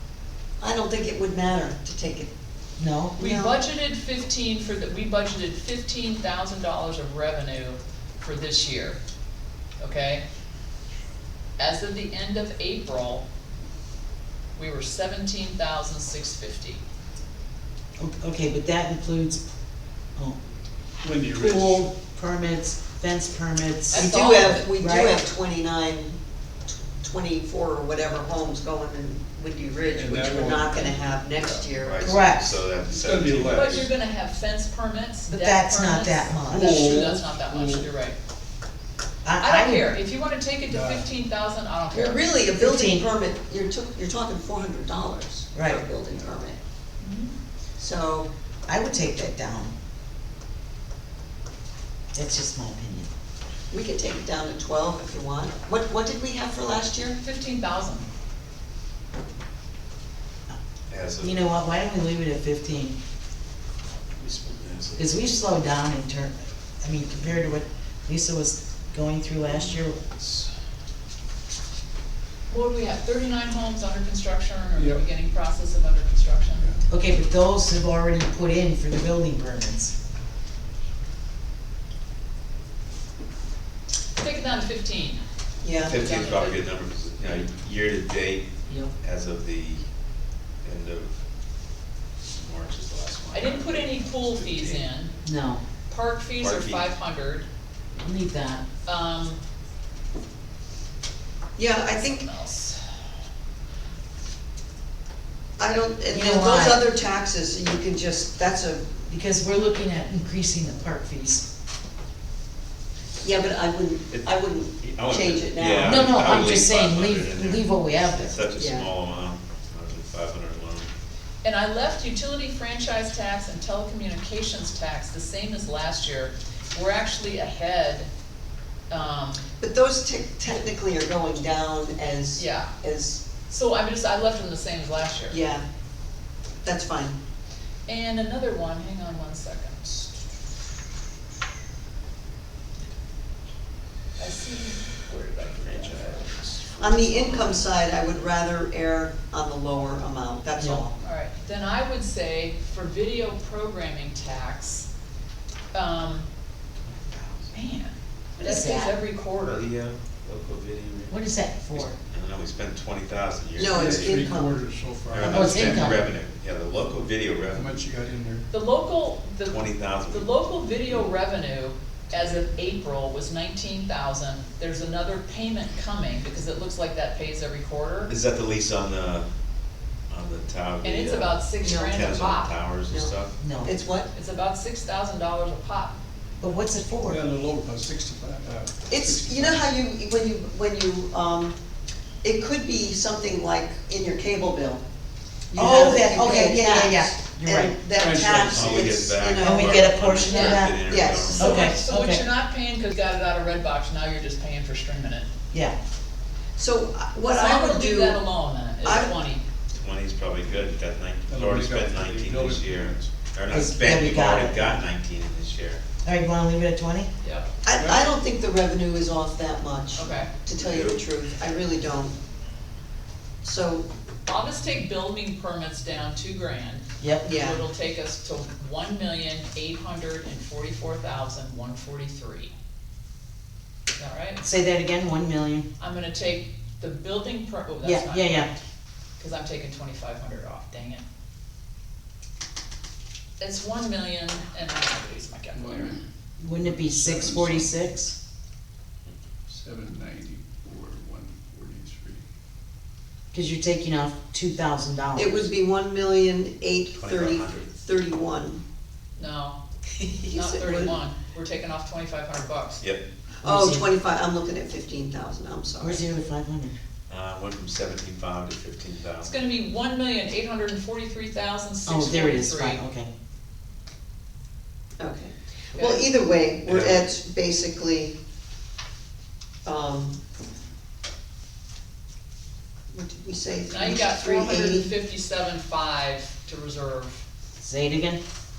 I don't think it would matter to take it. No? we No. budgeted fifteen for the, we budgeted fifteen thousand dollars of revenue for this year, okay? As of the end of April, we were seventeen thousand six fifty. O- Okay, but that includes, oh, When do you reach? pool permits, fence permits. We That's do all of have, it, we do right? have twenty-nine, tw- twenty-four or whatever homes going in Windy Ridge, And which that we're won't- not gonna have next year. Right, so- Correct. So that's It's gonna be seventeen. less. But you're gonna have fence permits, But deck that's not permits. that much. That's true, that's not that much, Mm. you're right. I don't care, if you wanna take it to No. fifteen thousand, I don't You're care. really, a building Fifteen. permit, you're took, you're talking four hundred dollars for a Right. building permit. Mm-hmm. So, I would take that down. That's just my opinion. we could take it down to twelve if you want. What, what did we have for last year? Fifteen thousand, As of, You know what, why don't we leave it at fifteen? as of- Because we've slowed down in turn, I mean, compared to what Lisa was going through last year, what do we have, thirty-nine homes under construction or Yep. the beginning process of under construction? Okay, but those have already put in for the building permits. Take it down to fifteen. Yeah. Fifteen's probably a good number, because, you know, year to date, Yep. as of the end of March is the last one. I didn't put any pool fees 15. in, No, park fees are Park fees. five hundred, leave that. um, Yeah, I think, what else? I don't, and You then know those why? other taxes, you can just, that's a, Because we're looking at increasing the park fees. yeah, but I It- wouldn't, I wouldn't I would- change it yeah. now. No, no, I I'm would just leave saying, 500 leave, in there. leave what we have It's there. such a Yeah. small amount, five hundred alone. And I left utility franchise tax and telecommunications tax the same as last year, we're actually ahead, um, But those te- technically are going down as, yeah. as, So I just, I left them the same as last year. yeah, that's fine. And another one, hang on one second. I see, where did I put that? On the income side, I would rather err on the lower amount, that's Yeah. all. All right, then I would say for video programming tax, um, man, What that is stays that? every quarter. The, uh, local video. What is that for? I don't know, we spent twenty thousand years. No, Yeah, Oh, it's Three income. quarters so Or Oh, far. it's spent income. Revenue, yeah, the local video How revenue, much you got in there? The local, the, twenty thousand. the local video revenue as of April was nineteen thousand. There's another payment coming because it looks like that pays every quarter. Is that the lease on the, on the tower? And it's about six No. grand a Towers on pop. towers and No. stuff? No, It's what? It's about six thousand dollars a pop. but what's it for? Yeah, a little, about sixty-five, uh. It's, you know how you, when you, when you, um, it could be something like in your cable bill. You Oh, have- that- you pay okay, a yeah, yeah, yeah. tax, You're and right. That Right, tax, Oh, we get it's, back. you And we know, get a portion of Yeah. that? Yes. So Okay, what- So what okay. you're not paying because you got it out of Red Box, now you're just paying for streaming it. Yeah, so uh, what So I I'm would gonna do. leave that alone then, I- is twenty. Twenty's probably good, got nineteen, That'll already make up spent for the nineteen building this year. Or not Because spent, then we we've got already it. got nineteen in this year. all right, you wanna leave it at twenty? Yep, I, I don't think the revenue is off that much, okay. to tell you the truth, I really don't. So, I'll just take building permits down two grand. Yep, Yeah. It'll take us to one million, eight hundred and forty-four thousand, one forty-three. Is that right? say that again, one million. I'm gonna take the building per, oh, that's Yeah, not. yeah, yeah, Cause I'm taking twenty-five hundred off, dang it. It's one million, and I'm gonna use my calculator. wouldn't it be six forty-six? Seven ninety-four, one forty-three. Cause you're taking off two thousand dollars. it would be one million eight thirty, thirty-one. No, You not said what? thirty-one, we're taking off twenty-five hundred bucks. Yep, Oh, twenty-five, I'm looking at fifteen thousand, I'm sorry. Where's the other five hundred? uh, went from seventeen-five to fifteen It's thousand. gonna be one million, eight hundred and forty-three thousand, six Oh, forty-three. there it is, fine, okay. Okay, well, either way, we're Yeah. at basically, um, what did we say? Now you got four Three hundred and eighty? fifty-seven five to reserve, Say it again?